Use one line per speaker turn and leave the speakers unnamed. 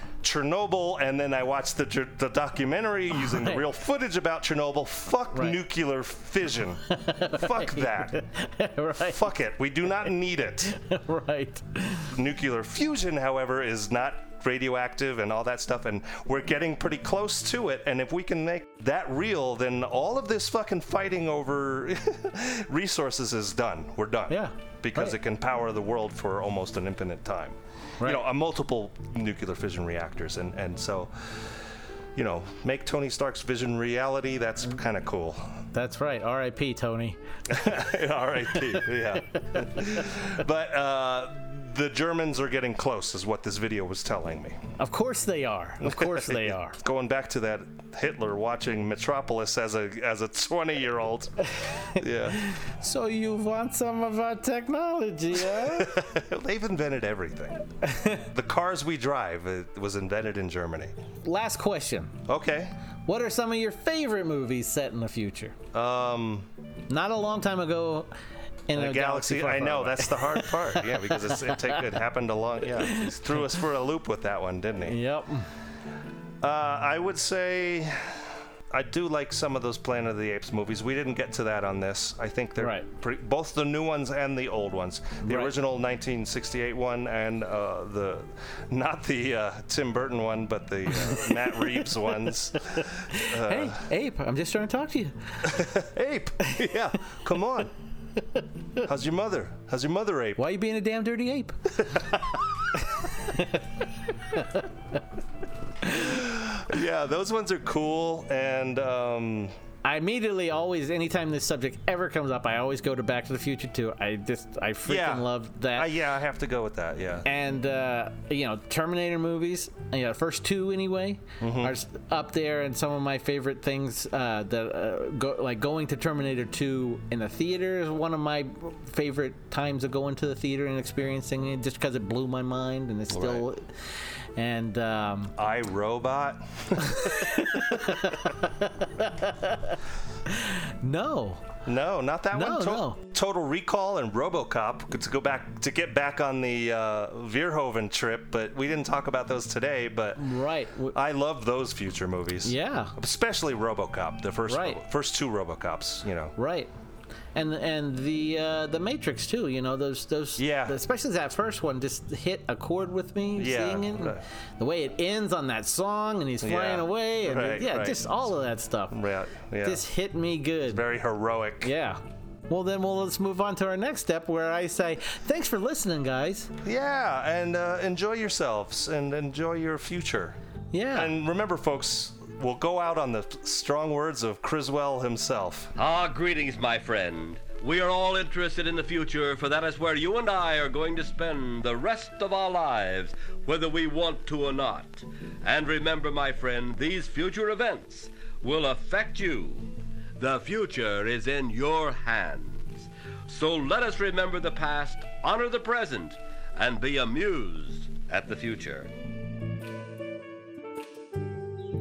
Chernobyl, and then I watched the, dr- the documentary using the
Right.
real footage about Chernobyl. Fuck
Right.
nuclear fission. Fuck that. Fuck it. We do not need it.
right.
Nuclear fusion, however, is not radioactive and all that stuff, and we're getting pretty close to it. And if we can make that real, then all of this fucking fighting over resources is done. We're done. Yeah. Because
right.
it can power the world for almost an infinite time. You know, a multiple nuclear fission reactors, and and so. You know, make Tony Stark's vision reality. That's kind of cool.
That's right. R.I.P. Tony.
R.I.P. Yeah. but uh, the Germans are getting close, is what this video was telling me.
Of course they are. Of course they are.
Going back to that Hitler watching Metropolis as a as a 20 year old. Yeah.
So you want some of our technology, huh?
They've invented everything. the cars we drive uh, was invented in Germany.
Last question.
Okay.
What are some of your favorite movies set in the future?
Um,
not a long time ago. In
In
a,
a galaxy,
far,
I
far
know
away.
that's the hard part. Yeah, because it's, it, take, it happened a long. Yeah, he threw us for a loop with that one, didn't he?
Yep.
Uh, I would say I do like some of those Planet of the Apes movies. We didn't get to that on this. I think they're pre- both the new ones and the old ones. The original 1968 one and uh, the not the uh, Tim Burton one, but the uh, Matt Reeves ones. Uh,
Hey, Ape, I'm just trying to talk to you.
Ape, yeah, come on. How's your mother? How's your mother, Ape?
Why you being a damn dirty ape?
yeah, those ones are cool. And um,
I immediately always, anytime this subject ever comes up, I always go to Back to the Future too. I just, I freaking
Yeah.
love that.
yeah, I have to go with that. Yeah.
And uh, you know, Terminator movies, you know, the first two anyway, are s- up there. And some of my favorite things uh, that uh, go, like going to Terminator 2 in the theater is one of my favorite times of going to the theater and experiencing it, just because it blew my mind and it's still. And um,
I Robot.
no.
No, not that
No,
one. To-
no.
Total Recall and RoboCop to go back to get back on the uh, Verhoeven trip, but we didn't talk about those today. But
right,
I love those future movies.
Yeah.
especially RoboCop, the first
Right.
first two RoboCops. You know,
Right. And and the uh, the Matrix too, you know those those yeah. Especially that first one just hit a chord with me
Yeah,
seeing it. and
right.
The way it ends on that song and he's flying
Yeah,
away and
right,
yeah,
right.
just all of that stuff.
yeah, yeah.
This hit me good.
Very heroic.
Yeah. Well then, well let's move on to our next step where I say thanks for listening, guys.
Yeah, and uh, enjoy yourselves and enjoy your future.
Yeah.
And remember, folks, we'll go out on the strong words of Criswell himself.
Ah, greetings, my friend. We are all interested in the future, for that is where you and I are going to spend the rest of our lives, whether we want to or not. And remember, my friend, these future events will affect you. The future is in your hands. So let us remember the past, honor the present, and be amused at the future.